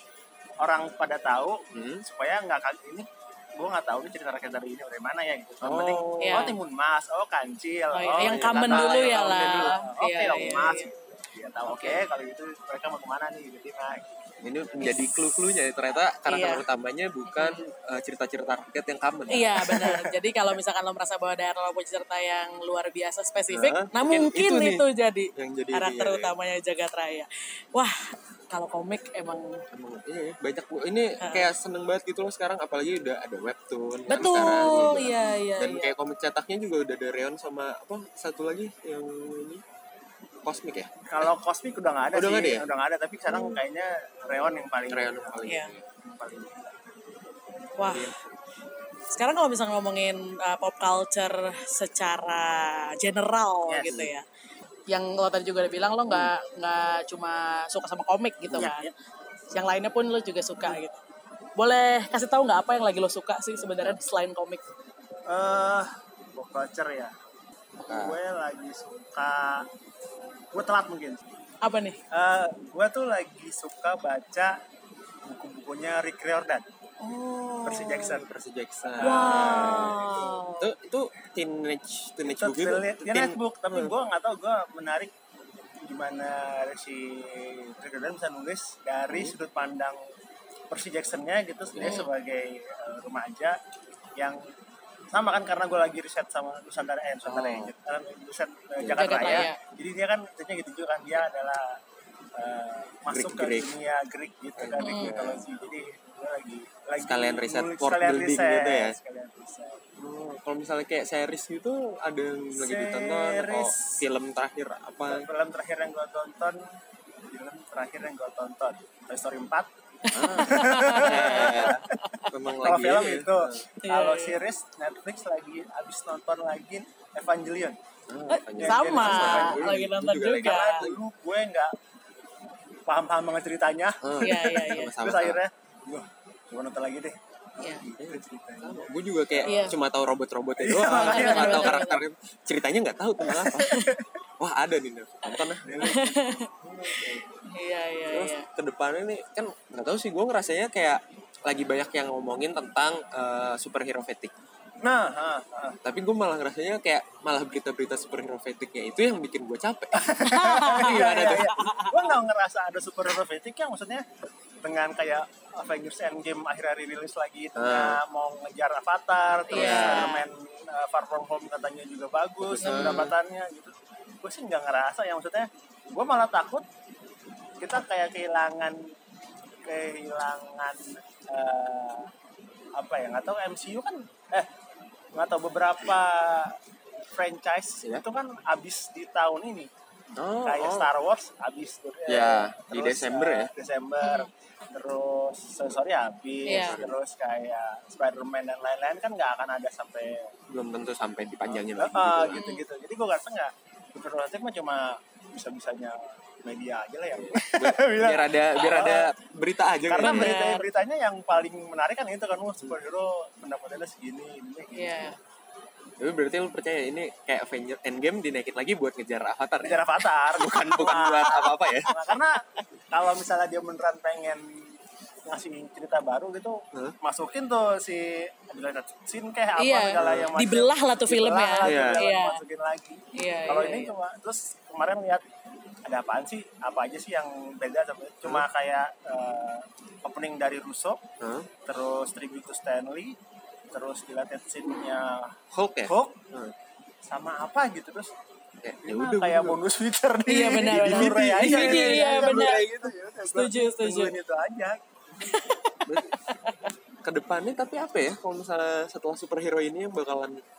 orang pada tahu Hmm. supaya nggak kaget ini gue nggak tahu nih cerita rakyat dari ini dari mana ya gitu. Yang Oh. penting Iya. oh timun mas, oh kancil, Oh, iya. Yang Jakarta, common dulu yang ya common lah. dulu. Oke, Iya, lah, iya, mas. iya. Ya tahu oke kalau gitu mereka mau kemana nih gitu nah. ini menjadi clue-cluenya ya, ternyata karakter Iya. utamanya bukan eh, cerita-cerita rakyat yang common Iya benar. Jadi kalau misalkan lo merasa bahwa daerah lo punya cerita yang luar biasa spesifik, Nah, nah mungkin mungkin itu nih itu, jadi yang jadi ini, karakter iya, iya. utamanya Jagat Raya. Wah, kalau komik emang Emang, iya, banyak ini kayak seneng banget gitu loh sekarang apalagi udah ada webtoon kan sekarang betul, iya iya dan iya. kayak komik cetaknya juga udah ada Reon sama apa satu lagi yang ini kosmik ya Kalau kosmik udah nggak ada Udah sih, nggak ada ya? udah nggak ada. Tapi sekarang kayaknya Reon yang paling Reon yang paling Iya. yang paling Wah. Iya. Sekarang kalau misalnya ngomongin uh, pop culture secara general Yes. gitu ya. Yang lo tadi juga udah bilang lo nggak nggak cuma suka sama komik gitu Iya, kan. iya. Yang lainnya pun lo juga suka gitu. Boleh kasih tahu nggak apa yang lagi lo suka sih sebenarnya selain komik? Eh, pop culture ya. Nah. Gue lagi suka gue telat mungkin. Apa nih? Eh, gue tuh lagi suka baca buku-bukunya Rick Riordan, Oh. Percy Jackson. Percy Jackson Wow. itu itu teenage teenage Itu book itu thriller- dia Teen- netbook, tapi gue nggak tahu gue menarik gimana si Ricardo bisa nulis Hmm. dari sudut pandang Percy Jackson-nya gitu sebenarnya sebagai eh, remaja yang sama kan karena gue lagi riset sama Nusantara eh, Oh. Nusantara Iya. ya, eh, riset eh, Jakarta Jakarta, Raya. ya. Jadi dia kan intinya gitu juga kan dia adalah eh, masuk ke Greek-Greek. Hmm. dunia Greek gitu kan Greek mythology. Jadi gue lagi lagi Sekalian riset ngulik- world sekalian building riset, gitu ya. Sekalian riset. Hmm, kalau misalnya kayak series gitu ada yang lagi ditonton atau Series. film terakhir apa Film terakhir yang gue tonton film terakhir yang gue tonton Toy Story 4 Eh, memang kalau lagi film ini. itu Iya, kalau iya. series Netflix lagi abis nonton lagi Evangelion Ah, panjang. Eh, sama, Evangelion lagi itu nonton juga juga. karena dulu gue nggak paham-paham banget ceritanya Ah, Iya, iya, iya. sama-sama. terus akhirnya gue coba nonton lagi deh Iya. Gitu ceritanya. gue juga kayak Iya. cuma tahu robot-robotnya Iya, doang makanya. cuma tahu karakternya ceritanya nggak tahu tentang apa wah ada nih Nev. nonton lah Iya, iya, terus iya. kedepannya nih kan nggak tahu sih gue ngerasanya kayak lagi banyak yang ngomongin tentang eh, superhero fatigue nah ah, ah. tapi gue malah ngerasanya kayak malah berita-berita superhero fatigue-nya itu yang bikin gue capek iya gimana iya tuh iya gue nggak ngerasa ada super romantic ya maksudnya dengan kayak Avengers Endgame akhir-akhir rilis lagi tengah mau ngejar Avatar terus Iya. Spiderman uh, Far From Home katanya juga Bagus. bagus pendapatannya gitu gue sih nggak ngerasa ya maksudnya gue malah takut kita kayak kehilangan kehilangan eh, apa ya nggak tahu MCU kan eh nggak tahu beberapa franchise Iya. itu kan abis di tahun ini Oh, kayak oh. Star Wars habis tuh eh, Ya, di Desember eh, ya. Desember terus sorry habis Iya. terus kayak Spider-Man dan lain-lain kan nggak akan ada sampai belum tentu sampai dipanjangin eh, lagi eh, gitu. gitu-gitu jadi gue ngerasa nggak Superlatif mah cuma bisa-bisanya media aja lah ya biar ada biar ada berita aja kan. karena kayaknya. bener. berita-beritanya yang paling menarik kan itu kan wah superhero pendapatannya segini ini gitu. Iya. tapi berarti lu percaya ini kayak Avenger Endgame dinaikin lagi buat ngejar Avatar ya? Bicara Avatar bukan bukan Ah. buat apa apa ya Nah, karena kalau misalnya dia beneran pengen ngasih cerita baru gitu Hah? masukin tuh si ada sin kayak apa Iya, segala yang masih- dibelah lah tuh dibelah filmnya. lah, Iya. dibelah, Iya. masukin lagi Iya, kalau iya, ini iya. cuma terus kemarin lihat ada apaan sih apa aja sih yang beda sama cuma kayak eh, opening dari Russo Hah? terus tribute to Stanley terus dilihat scene-nya Hulk ya Hulk Hah. sama apa gitu terus Kayak, ya ini mah udah kayak gua- bonus feature nih Iya, benar, di ya? benar. Blu-ray Di aja DVD, iya, Di benar. Blu-ray gitu, ya udah, gua Setuju, setuju. tungguin itu aja kedepannya tapi apa ya kalau misalnya setelah superhero ini yang bakalan